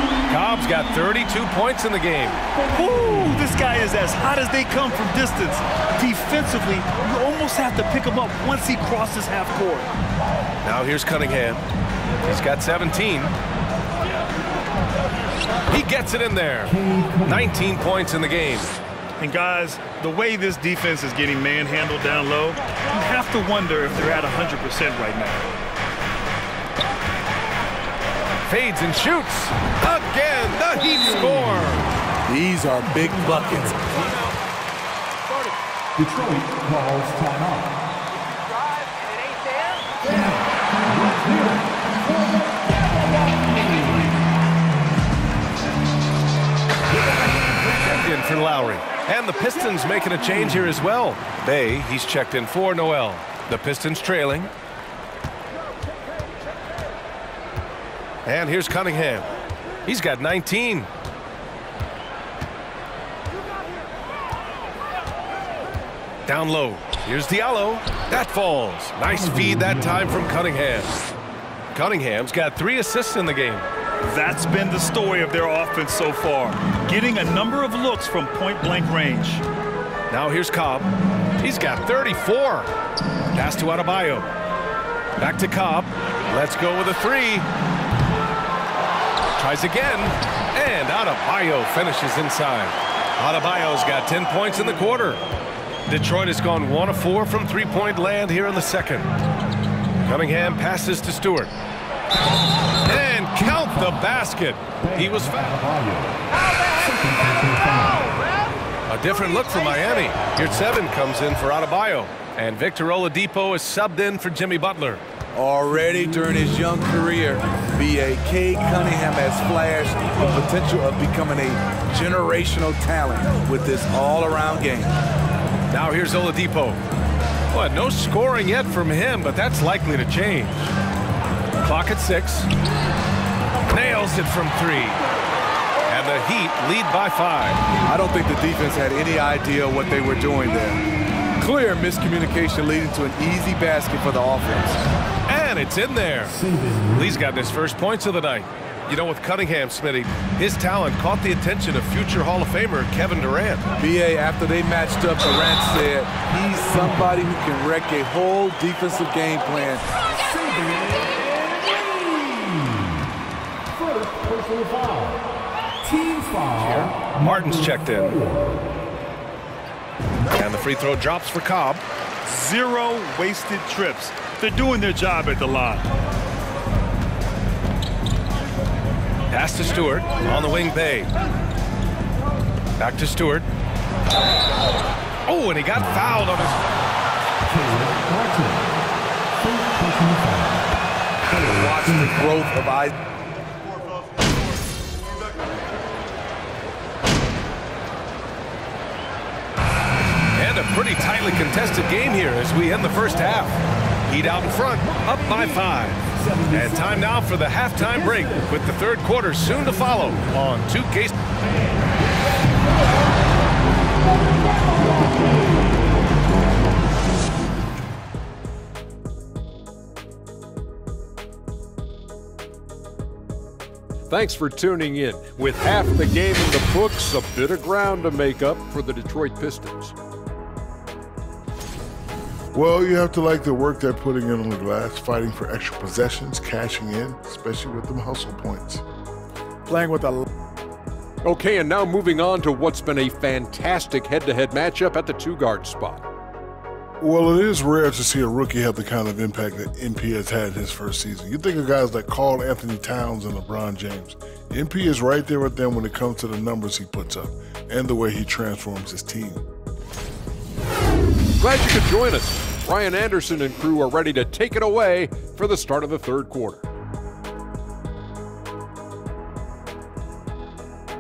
Cobb's got 32 points in the game. Ooh, this guy is as hot as they come from distance. Defensively, you almost have to pick him up once he crosses half court. Now here's Cunningham. He's got 17. He gets it in there. 19 points in the game. And guys, the way this defense is getting manhandled down low, you have to wonder if they're at 100% right now. Fades and shoots. Again, the Heat score. These are big buckets. Detroit calls timeout. In for Lowry. And the Pistons making a change here as well. Bey, he's checked in for Noel. The Pistons trailing. And here's Cunningham. He's got 19. Down low. Here's Diallo. That falls. Nice feed that time from Cunningham. Cunningham's got three assists in the game. That's been the story of their offense so far, getting a number of looks from point-blank range. Now here's Cobb. He's got 34. Pass to Adebayo. Back to Cobb. Let's go with a three. Tries again. And Adebayo finishes inside. Adebayo's got 10 points in the quarter. Detroit has gone one of four from three-point land here in the second. Cunningham passes to Stewart. And the basket. He was fouled. A different look for Miami. Here seven comes in for Adebayo. And Victor Oladipo is subbed in for Jimmy Butler. Already during his young career, B.A.K. Cunningham has flashed the potential of becoming a generational talent with this all-around game. Now here's Oladipo. Well, no scoring yet from him, but that's likely to change. Clock at six. Nails it from three. And the Heat lead by five. I don't think the defense had any idea what they were doing there. Clear miscommunication leading to an easy basket for the offense. And it's in there. Lee's got his first points of the night. You know, with Cunningham, Smitty, his talent caught the attention of future Hall of Famer Kevin Durant. BA, after they matched up, Durant said he's somebody who can wreck a whole defensive game plan. First personal foul. Team foul. Martin's checked in. And the free throw drops for Cobb. Zero wasted trips. They're doing their job at the line. Pass to Stewart on the wing Bey. Back to Stewart. Oh, and he got fouled on his. Caleb Martin. First personal foul. Watch the growth of I. a pretty tightly contested game here as we end the first half. Heat out in front, up by five. And time now for the halftime break with the third quarter soon to follow on 2K. Thanks for tuning in. With half the game in the books, a bit of ground to make up for the Detroit Pistons. Well, you have to like the work they're putting in on the glass, fighting for extra possessions, cashing in, especially with them hustle points. Playing with a Okay, and now moving on to what's been a fantastic head to head matchup at the two guard spot. Well, it is rare to see a rookie have the kind of impact that MP has had in his first season. You think of guys like Karl-Anthony Towns and LeBron James. MP is right there with them when it comes to the numbers he puts up and the way he transforms his team. Glad you could join us. Ryan Anderson and crew are ready to take it away for the start of the third quarter.